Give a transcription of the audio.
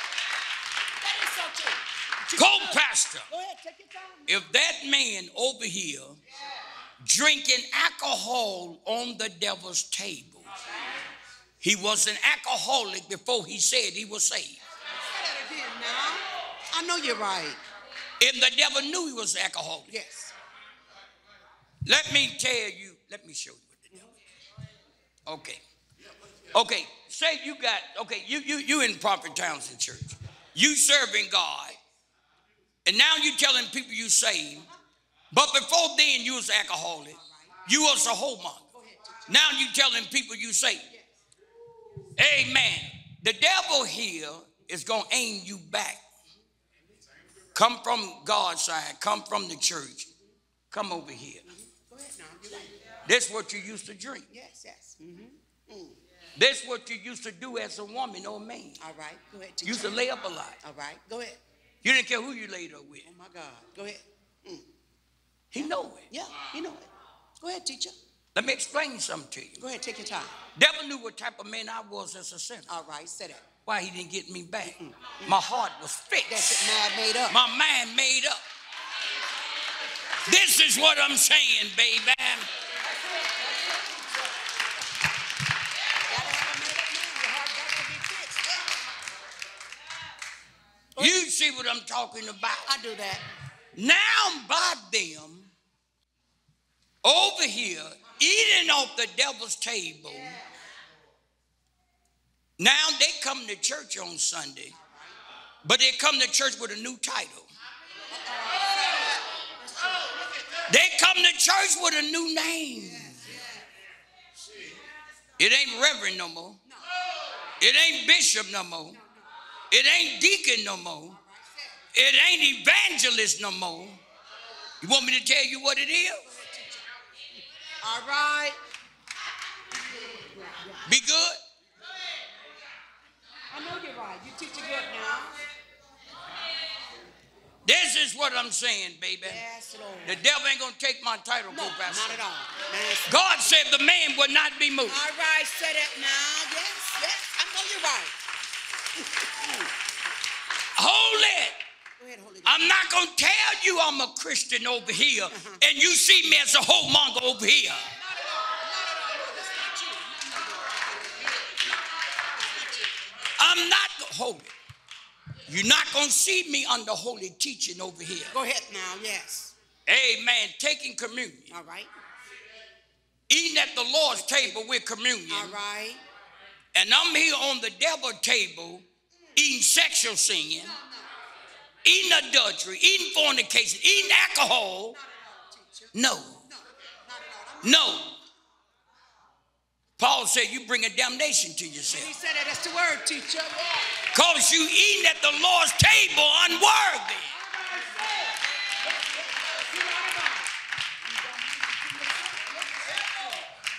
So true. Go, Pastor. Go ahead, take your time. If that man over here drinking alcohol on the devil's table, he was an alcoholic before he said he was saved. Say that again now. I know you're right. And the devil knew he was an alcoholic. Yes. Let me tell you, let me show you what the devil. Okay. Okay, say you got, okay, you you you in Prophet Townsend Church. You serving God. And now you telling people you saved. But before then you was alcoholic. You was a homemonger. Now you telling people you saved. Amen. The devil here is gonna aim you back. Come from God's side, come from the church. Come over here. Go ahead now. You're right. This what you used to drink. Yes, yes. Mm-hmm. This what you used to do as a woman or a man. All right, go ahead, You teacher. used to lay up a lot. All right, go ahead. You didn't care who you laid up with. Oh my God. Go ahead. Mm. He know it. Yeah, he know it. Go ahead, teacher. Let me explain something to you. Go ahead, take your time. Devil knew what type of man I was as a sinner. All right, say that. Why he didn't get me back. Mm, mm. My heart was That's fixed. it, mad made up. My mind made up. This is what I'm saying, baby. Gotta have a made up man. Your heart got to be fixed. Yeah. You see what I'm talking about. I do that. Now by them over here eating off the devil's table. Now they come to church on Sunday, but they come to church with a new title. They come to church with a new name. It ain't reverend no more. It ain't bishop no more. It ain't deacon no more. It ain't evangelist no more. You want me to tell you what it is? All right. Be good. I know you're right. You teach it good now. This is what I'm saying, baby. Yes, Lord. The devil ain't gonna take my title, No, co-pastor. not at all. Man, God said the man would not be moved. All right, say that now. Yes, yes. I know you're right. Hold it. I'm not gonna tell you I'm a Christian over here, and you see me as a whoremonger over here. Not at all. Not at all. No, that's not you. I'm not hold it. You're not gonna see me under holy teaching over here. Go ahead now. Yes. Amen. Taking communion, All right. eating at the Lord's table with communion, All right. and I'm here on the devil table eating sexual singing, eating adultery, eating fornication, eating alcohol. No, no. Paul said you bring a damnation to yourself. He said that. That's the word, teacher. Because you eating at the Lord's table unworthy.